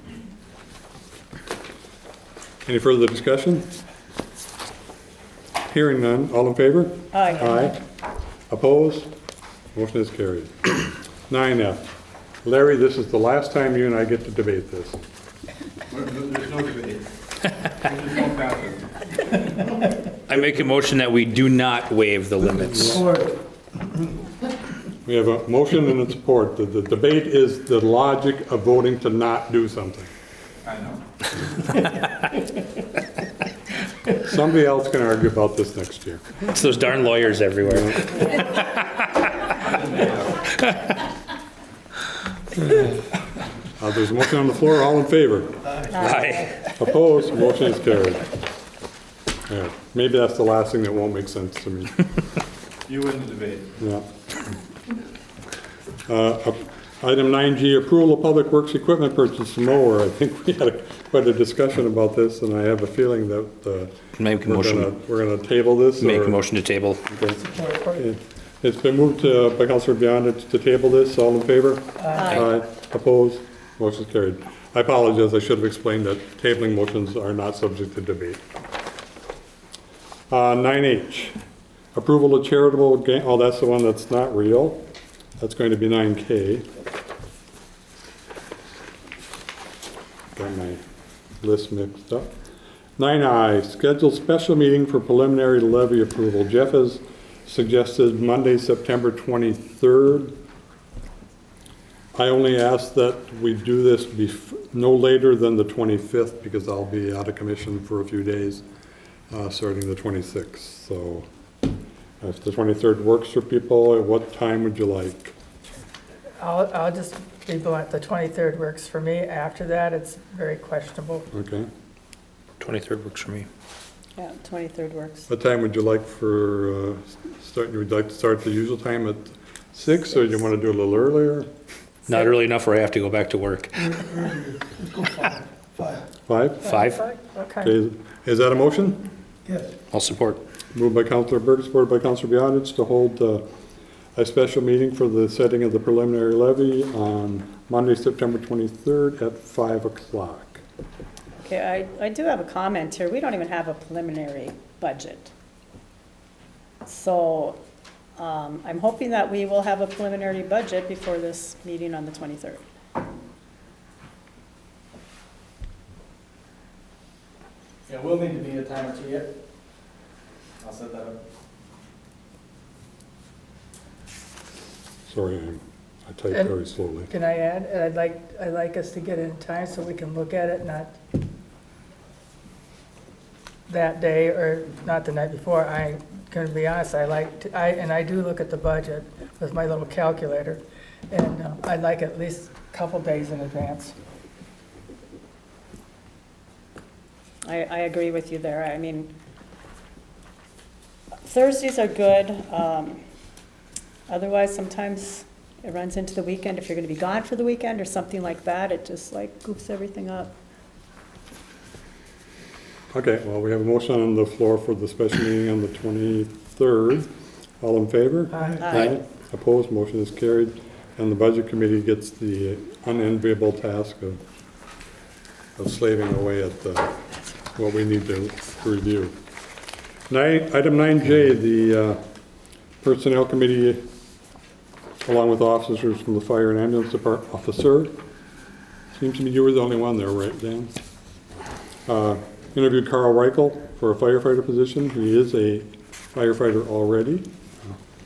Any further discussion? Hearing none, all in favor? Aye. Aye. Opposed? Motion is carried. Nine F. Larry, this is the last time you and I get to debate this. There's no debate. There's no passing. I make a motion that we do not waive the limits. We have a motion and a support. The, the debate is the logic of voting to not do something. I know. Somebody else can argue about this next year. It's those darn lawyers everywhere. Uh, there's a motion on the floor, all in favor? Aye. Opposed, motion is carried. Yeah, maybe that's the last thing that won't make sense to me, You win the debate. yeah. Uh, up- Item 9G, approval of public works equipment purchase mower. I think we had a- quite a discussion about this, and I have a feeling that uh, Make a we're motion. gonna, we're gonna table this. Make or- a motion to table. It- It's been moved uh, by Counselor Biondi to table this, all in favor? Aye. Opposed? Motion carried. I apologize, I should have explained that tabling motions are not subject to debate. Uh, 9H, approval of charitable, ga- oh, that's the one that's not real. That's going to be 9K. Got my list mixed up. Nine I, scheduled special meeting for preliminary levy approval. Jeff has suggested Monday, September 23rd. I only ask that we do this bef, no later than the 25th, because I'll be out of commission for a few days, uh, starting the 26th. So if the 23rd works for people, at what time would you like? I'll, I'll just be blunt, the 23rd works for me. After that, it's very questionable. Okay? 23rd works for me. Yeah, 23rd works. What time would you like for, uh, start, you would like to start the usual time at six, or you want to do a little earlier? Not early enough where I have to go back to work. Five? Five, Okay. Okay, Is that a motion? I'll support. Moved by Counselor Berg, supported by Counselor Biotis to hold uh, a special meeting for the setting of the preliminary levy on Monday, September 23rd at 5 o'clock. Okay, I, I do have a comment here. We don't even have a preliminary budget. So um, I'm hoping that we will have a preliminary budget before this meeting on the 23rd. Yeah, we'll need to be a time or two yet. I'll set that up. Sorry, I'm- I type And- very slowly. Can I add, and I'd like, I'd like us to get it in time so we can look at it, not that day or not the night before. I, gonna be honest, I like, to- I, and I do look at the budget with my little calculator. And uh, I'd like at least a couple days in advance. I, I agree with you there. I mean, Thursdays are good. um, Otherwise, sometimes it runs into the weekend. If you're going to be gone for the weekend or something like that, it just like goofs everything up. Okay, well, we have a motion on the floor for the special meeting on the 23rd. All in favor? Aye. Opposed, motion is carried, and the Budget Committee gets the unenviable task of, of slaving away at the, what we need to review. Nine, item nine J, the uh, Personnel Committee, along with officers from the Fire and Ambulance Department, officer, seems to me you were the only one there, right, Dan? Uh, Interviewed Carl Reichel for a firefighter position, he is a firefighter already.